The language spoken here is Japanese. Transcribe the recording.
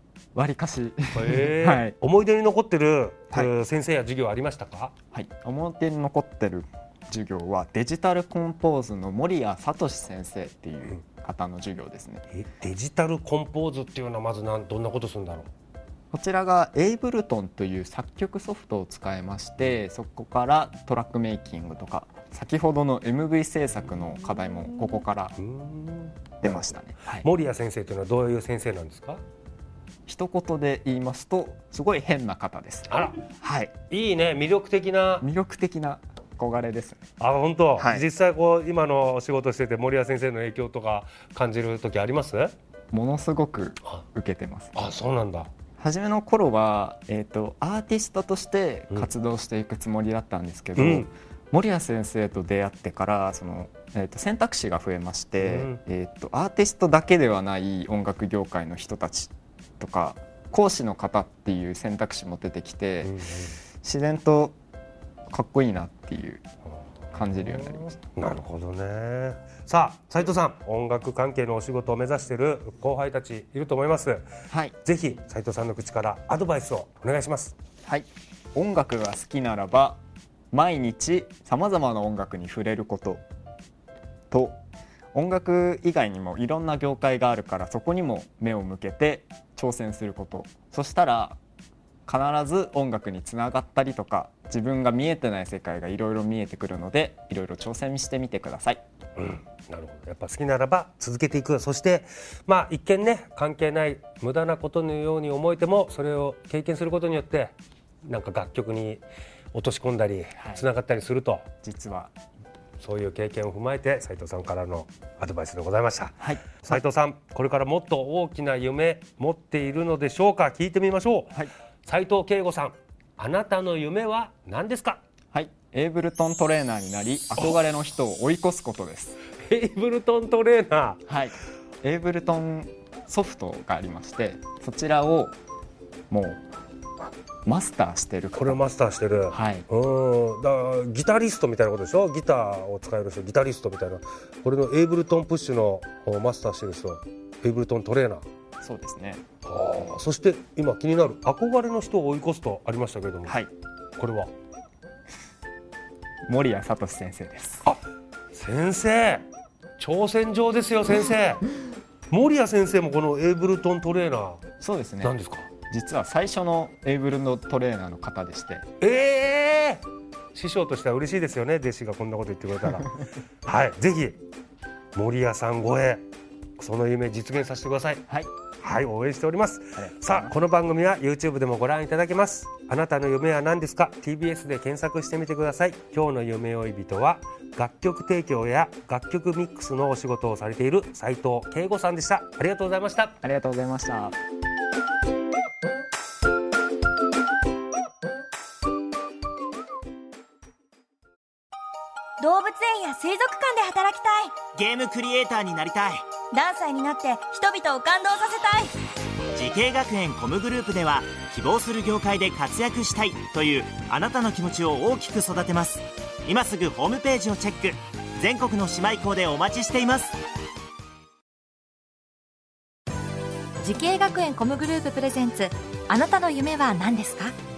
わりかし えーはい思い出に残ってる、はいえー先生や授業ありましたかはい表に残ってる授業はデジタルコンポーズの森谷聡先生っていう方の授業ですねえデジタルコンポーズっていうのはまずなんどんなことするんだろうこちらが Ableton という作曲ソフトを使いましてそこからトラックメイキングとか先ほどの MV 制作の課題もここから出ましたね、はい、森谷先生というのはどういう先生なんですか一言で言いますとすごい変な方ですあらはいいいね魅力的な魅力的な憧れですねあ本当、はい実際こう今のお仕事してて森谷先生の影響とか感じる時ありますものすごく受けてますあそうなんだ初めの頃は、えー、とアーティストとして活動していくつもりだったんですけど、うん森谷先生と出会ってからその、えー、と選択肢が増えまして、うんえー、とアーティストだけではない音楽業界の人たちとか講師の方っていう選択肢も出てきて、うん自然とかっこいいなっていう感じるようになりました。なるほどねさあ斉藤さん音楽関係のお仕事を目指している後輩たちいると思いますはいぜひ斉藤さんの口からアドバイスをお願いしますはい、音楽が好きならば毎日さまざまな音楽に触れることと音楽以外にもいろんな業界があるからそこにも目を向けて挑戦することそしたら必ず音楽につながったりとか自分が見えてない世界がいろいろ見えてくるのでいろいろ挑戦してみてください。なるほどやっぱ好きならば続けていくそしてまあ一見ね関係ない無駄なことのように思えてもそれを経験することによってなんか楽曲に落とし込んだりはいつながったりすると、実はそういう経験を踏まえて斉藤さんからのアドバイスでございましたはい斉藤さんこれからもっと大きな夢持っているのでしょうか聞いてみましょう、はい斉藤慶吾さんあなたの夢は何ですかはい、エイブルトントレーナーになり憧れの人を追い越すことです。ヘイブルトントレーナはい、エイブルトンソフトがありましてそちらをもうマスターしてるーこれを方マスターしてるはいうんだからギタリストみたいなことでしょギターを使える人ギタリストみたいなこれのエイブルトンプッシュのおマスターしてる人エイブルトントレーナーそうですねあーそして今気になる憧れの人を追い越すとありましたけれども、はいこれは森谷聡先生です先生挑戦状ですよ先 生森谷先生もこのエイブルトントレーナーそうですねなんですか、実は最初のエイブルのトレーナーの方でしてええ師匠としては嬉しいですよね弟子がこんなこと言ってくれた らはいぜひ森谷さん超えその夢実現させてくださいはいはい応援しておりますありがとうございさまあすこの番組は YouTube でもご覧いただけますあなたの夢は何ですか TBS で検索してみてください今日の夢追い人は楽曲提供や楽曲ミックスのお仕事をされている斉藤慶吾さんでしたありがとうございましたありがとうございました動物園や水族館で働きたいゲームクリエイターになりたい何歳になって人々を感動させたい時系学園コムグループでは希望する業界で活躍したいというあなたの気持ちを大きく育てます今すぐホームページをチェック全国の姉妹校でお待ちしています時系学園コムグループプレゼンツあなたの夢は何ですか